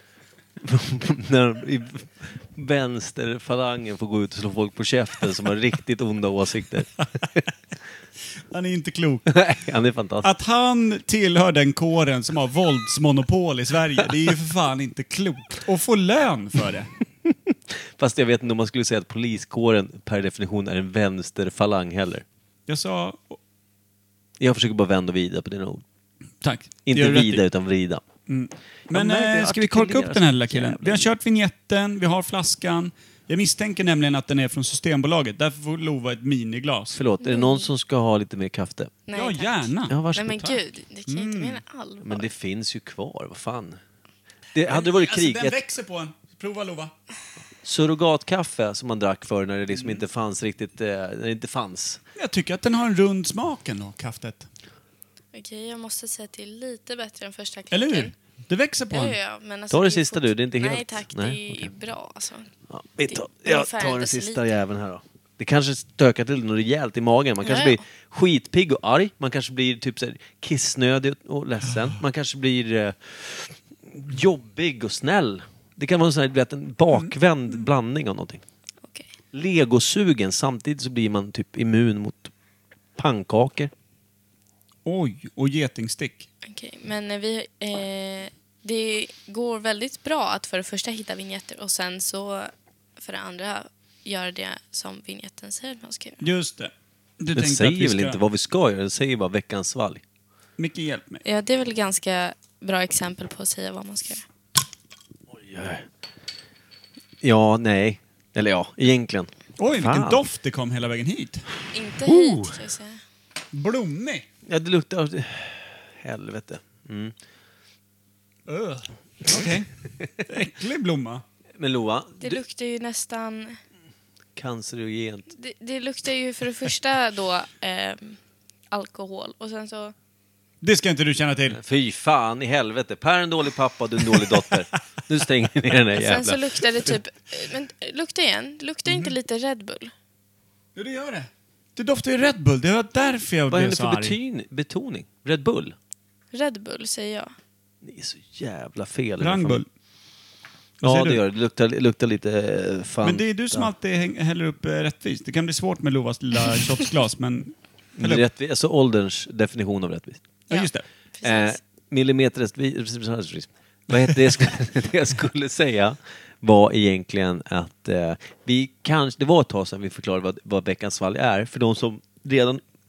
när i vänsterfalangen får gå ut och slå folk på käften som har riktigt onda åsikter. Han är inte klok. han är fantastisk. Att han tillhör den kåren som har våldsmonopol i Sverige, det är ju för fan inte klokt. Och få lön för det. Fast jag vet inte om man skulle säga att poliskåren per definition är en vänsterfalang heller. Jag sa... Jag försöker bara vända och vrida på dina ord. Tack. Det Inte gör du rätt i. Mm. vrida utan vrida. Men Ja, men det eh, ska vi korka upp artikuleras den här lilla killen? jävligt. Vi har kört vignetten, vi har flaskan. Jag misstänker nämligen att den är från Systembolaget, därför får Lova ett miniglas. Förlåt, är det någon som ska ha lite mer kaffe? Nej, ja, tack. gärna. Mm. Ja, Nej varsågod. men gud, det kan jag inte mena allvar. Men det finns ju kvar, vad fan. Det, hade det varit krig, Alltså, den ett växer på en. Prova Lova. surrogatkaffe som man drack förr när det liksom inte fanns riktigt, eh, när det inte fanns. Jag tycker att den har en rund smak ändå, kaffet. Okej, jag måste säga att det är lite bättre än första Eller klicken. hur? Det växer på Ja, en. ja, ja, men alltså, Ta det är sista fort- du, det är inte Nej helt- tack, Nej, det är okej. bra alltså. Ja, vi tar, Det är jag ungefär tar en den deciliter. sista jäveln här då. Det kanske stökar till något rejält i magen. Man kanske Ja, ja. blir skitpigg och arg. Man kanske blir typ så här kissnödig och- och ledsen. Man kanske blir eh, jobbig och snäll. Det kan vara en sån här, du vet, en bakvänd Mm. blandning av någonting. Okej. legosugen. Samtidigt så blir man typ immun mot pannkakor. Oj, och getingstick. Okej, men eh, vi, eh, det går väldigt bra att för det första hitta vignetter och sen så för det andra göra det som vignetten säger att man ska göra. Just det. Du Den tänkte säger att vi väl ska- inte vad vi ska göra, den säger bara veckans svalg. Micke, hjälp mig. Ja, det är väl ganska bra exempel på att säga vad man ska göra. Ja, nej. Eller ja, egentligen. Oj, vilken Fan. doft det kom hela vägen hit. Inte hit, kan jag säga. Blommig. Ja, det luktar... av- Helvete. Mm. Öh. Okej. Äcklig blomma. Men Loa, Det du, luktar ju nästan... cancerogent. Det, det luktar ju för det första då ehm, alkohol och sen så... Det ska inte du känna till. Fy fan i helvete. Per är en dålig pappa och du är en dålig dotter. Nu stänger vi ner den här Sen så jävla... luktar det typ... eh, Men eh, lukta igen. Luktar inte lite Red Bull? Ja, det gör det. Det doftar ju Red Bull. Det var därför jag Vad är blev det så för arg. betyn, betoning? Red Bull? Red Bull säger jag. Det är så jävla fel. Rangbull. Vad liksom? Ja, säger det du? gör det. Det luktar, det luktar lite... eh, Fan. Men det är du som alltid häng- häller upp eh, rättvist. Det kan bli svårt med Lovas lilla shotsglas, men... Häll upp. Rättvis, alltså ålderns definition av rättvist. Ja, just det. Eh, Precis. Millimeterrättvis... Vad heter det? jag skulle- det jag skulle säga var egentligen att eh, vi kanske... Det var ett tag sedan vi förklarade vad, vad veckans svalg är. För de som redan